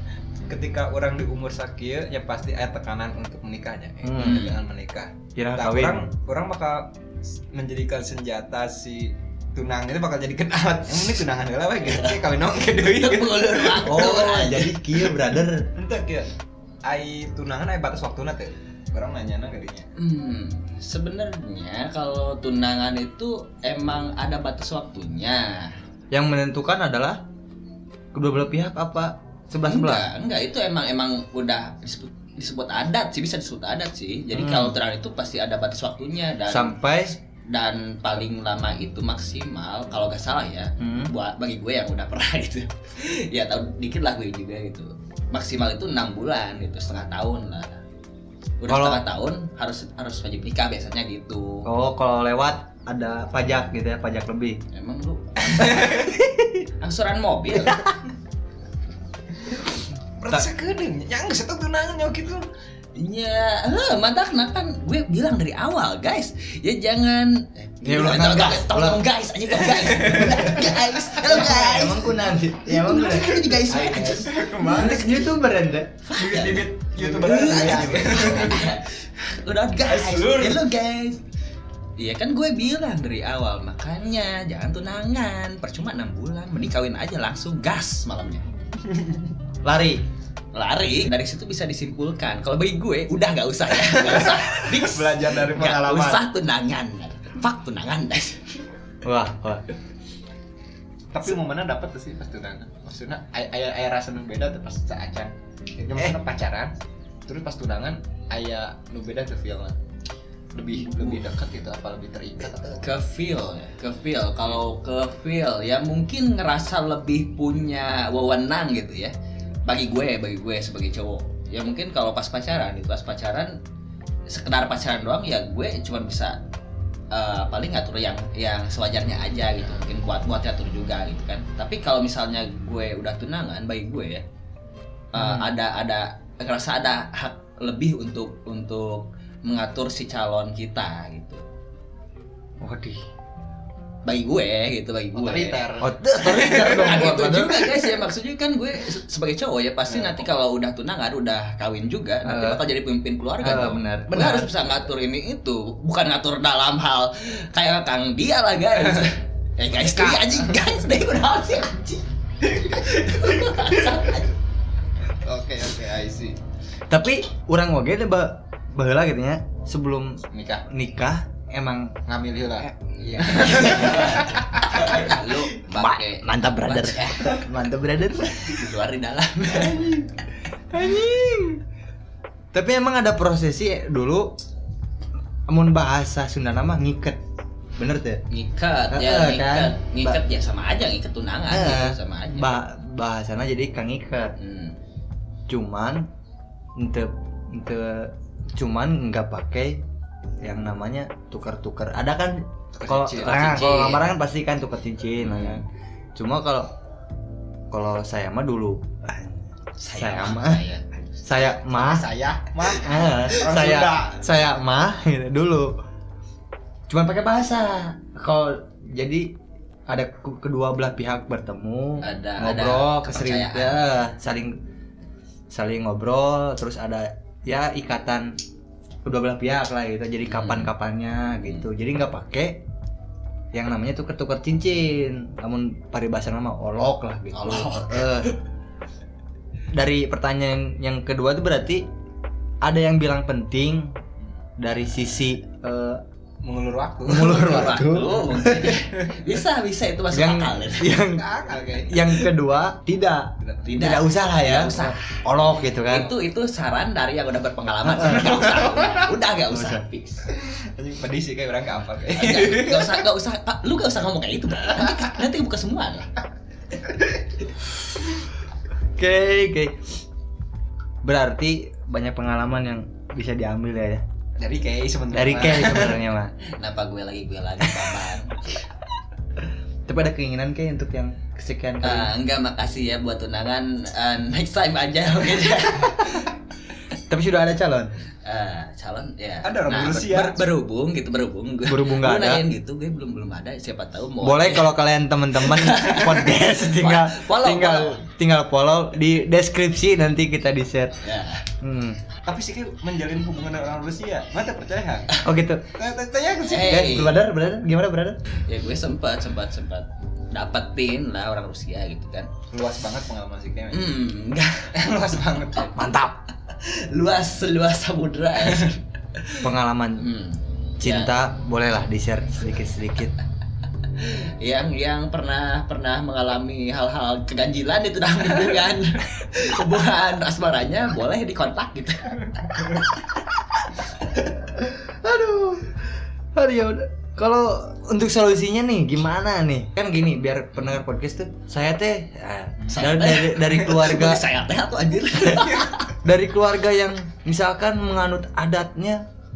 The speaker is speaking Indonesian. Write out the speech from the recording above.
ketika orang di umur sakieu ya pasti ada tekanan untuk menikahnya eh, Hmm. dengan menikah. Kira Nah, kawin. orang orang bakal menjadikan senjata si tunang itu bakal jadikan alat yang ini tunangan heula we gitu kayak kawin deui gitu. waktu Oh, jadi kieu brother. Ente kieu ai tunangan ai batas waktuna teh. Orang nanya gadinya. Hmm, sebenarnya kalau tunangan itu emang ada batas waktunya. Yang menentukan adalah kedua belah pihak apa? Sebelah sebelah. Enggak, enggak itu emang emang udah disebut disebut adat sih bisa disebut adat sih. Jadi Hmm. kalau tunangan itu pasti ada batas waktunya dan Sampai dan paling lama itu maksimal kalau nggak salah ya hmm, buat bagi gue yang udah pernah gitu ya tahu dikit lah gue juga gitu maksimal itu enam bulan gitu setengah tahun lah udah Kalau- setengah tahun harus harus wajib nikah biasanya gitu Oh, kalau lewat ada pajak gitu ya, pajak lebih. emang lu angsuran mobil Berarti sakedeung nya geus eta tunangan gitu. Ya, eh, mantakna kan gue bilang dari awal guys, ya jangan. Ya, Eh, ulang, tolong, ulang, guys, tolong guys, aja dong guys, guys, halo guys. Emang kunan sih. Ya, Emang kunan. kan jadi guys aja. Mana youtuber anda? Bibit-bibit YouTuber Eh, aya. Udah guys, Seluruh. halo guys. Iya kan gue bilang dari awal makanya jangan tunangan percuma 6 bulan mending kawin aja langsung gas malamnya Lari. Lari dari situ bisa disimpulkan. Kalau bagi gue udah nggak usah ya. Nggak usah. Fix. Belajar dari Nggak pengalaman. usah tunangan. Fuck tunangan. Guys Wah, wah. Tapi momennya dapat sih pas tunangan. Maksudnya ay- aya aya rasa nu beda tuh pas saacan. Ya maksudnya pacaran, terus pas tunangan aya nu beda tuh feel lebih lebih dekat gitu apa lebih terikat atau ke feel ya ke feel. Kalau ke feel ya mungkin ngerasa lebih punya wewenang gitu ya bagi gue bagi gue sebagai cowok ya mungkin kalau pas pacaran itu pas pacaran sekedar pacaran doang ya gue cuma bisa eh, paling ngatur yang yang sewajarnya aja gitu mungkin buat buat ngatur juga gitu kan tapi kalau misalnya gue udah tunangan bagi gue ya eh, Hmm. ada ada ngerasa ada hak lebih untuk untuk mengatur si calon kita gitu Waduh. Bagi gue gitu bagi gue otoriter. Oh, otoriter dong. Nah, gitu juga guys ya maksudnya kan gue se- sebagai cowok ya pasti Ya. nanti kalau udah tunangan udah kawin juga nanti Eh. bakal jadi pemimpin keluarga dong. benar. Gue harus bisa ngatur ini itu bukan ngatur dalam hal kayak kang dia lah guys eh guys deh anjing guys deh udah sih anjing Oke oke I see. Tapi orang oge teh bah baheula gitu nya sebelum Nikah nikah emang ngambil heula. iya. lu pakai mantap brother. Mantap brother. di luar di dalam Anjing. Tapi emang ada prosesi dulu amun bahasa Sunda nama ngiket. Bener tuh? ngikat Eh, ya kan? ngikat ngikat ya sama aja ngiket tunangan Eh, ya sama aja Ba bahasana jadi kang ngiket. Hmm. Cuman ente ente cuman nggak pakai yang namanya tukar-tukar. Ada kan kalau nah, kalau lamaran kan pasti kan tukar cincin Hmm. kan. Cuma kalau kalau saya mah dulu. Saya mah. saya. Saya mah. Saya mah. Ah, Orang saya saya mah gitu dulu. Cuman pakai bahasa. Kalau jadi ada ke- kedua belah pihak bertemu Ada- ngobrol ada kesering ya, saling saling ngobrol terus ada ya ikatan kedua belah pihak lah gitu. Jadi Hmm. kapan kapannya gitu. Jadi nggak pakai yang namanya tuker tuker cincin. Namun paribasa nama olok lah gitu. Olok. Eh, dari pertanyaan yang kedua itu berarti ada yang bilang penting dari sisi eh, mengulur waktu. mengulur waktu. mungkin. bisa bisa itu masuk yang akal yang Akal kayaknya. yang kedua tidak. Tidak. tidak. Usah lah ya. Tidak usah. olok gitu kan. Itu itu saran dari yang udah berpengalaman. Nggak usah. Udah nggak usah. usah. fix. Anjing pedih sih kayak orang gak apa kayak. Nggak usah nggak usah. Pak, lu nggak usah ngomong kayak itu nanti nanti buka semua nih oke oke. Berarti banyak pengalaman yang bisa diambil ya Dari kayak sebenarnya. dari Kay sebenarnya mah kenapa gue lagi gue lagi kapan tapi ada keinginan Kay untuk yang kesekian kali Eh, enggak makasih ya buat tunangan Eh, next time aja ya. Tapi sudah ada calon. Eh, calon ya Ada orang nah, Rusia. ber- berhubung gitu berhubung Berhubung nggak ada. nanyain gitu gue belum belum ada siapa tahu mau Boleh kalau kalian teman-teman podcast tinggal Follow, tinggal follow. tinggal follow di deskripsi nanti kita di share. ya Hmm. Tapi sih kayak menjalin hubungan dengan orang Rusia. Mana percaya Han? Oh gitu. Tanya ke sih. Eh. Eh, brother, brother, gimana brother? ya gue sempat sempat sempat dapetin lah orang Rusia gitu kan Luas banget pengalaman si Kemen. hmm enggak Luas banget. ya. Mantap. Luas luas samudra Pengalaman hmm. cinta bolehlah di share sedikit-sedikit. yang yang pernah pernah mengalami hal-hal keganjilan itu dalam hubungan hubungan asmaranya boleh dikontak gitu Aduh. Aduh ya udah. Kalau untuk solusinya nih gimana nih? Kan gini, biar pendengar podcast tuh saya teh ya, Saya dari, dari dari keluarga saya teh atau anjir dari keluarga yang misalkan menganut adatnya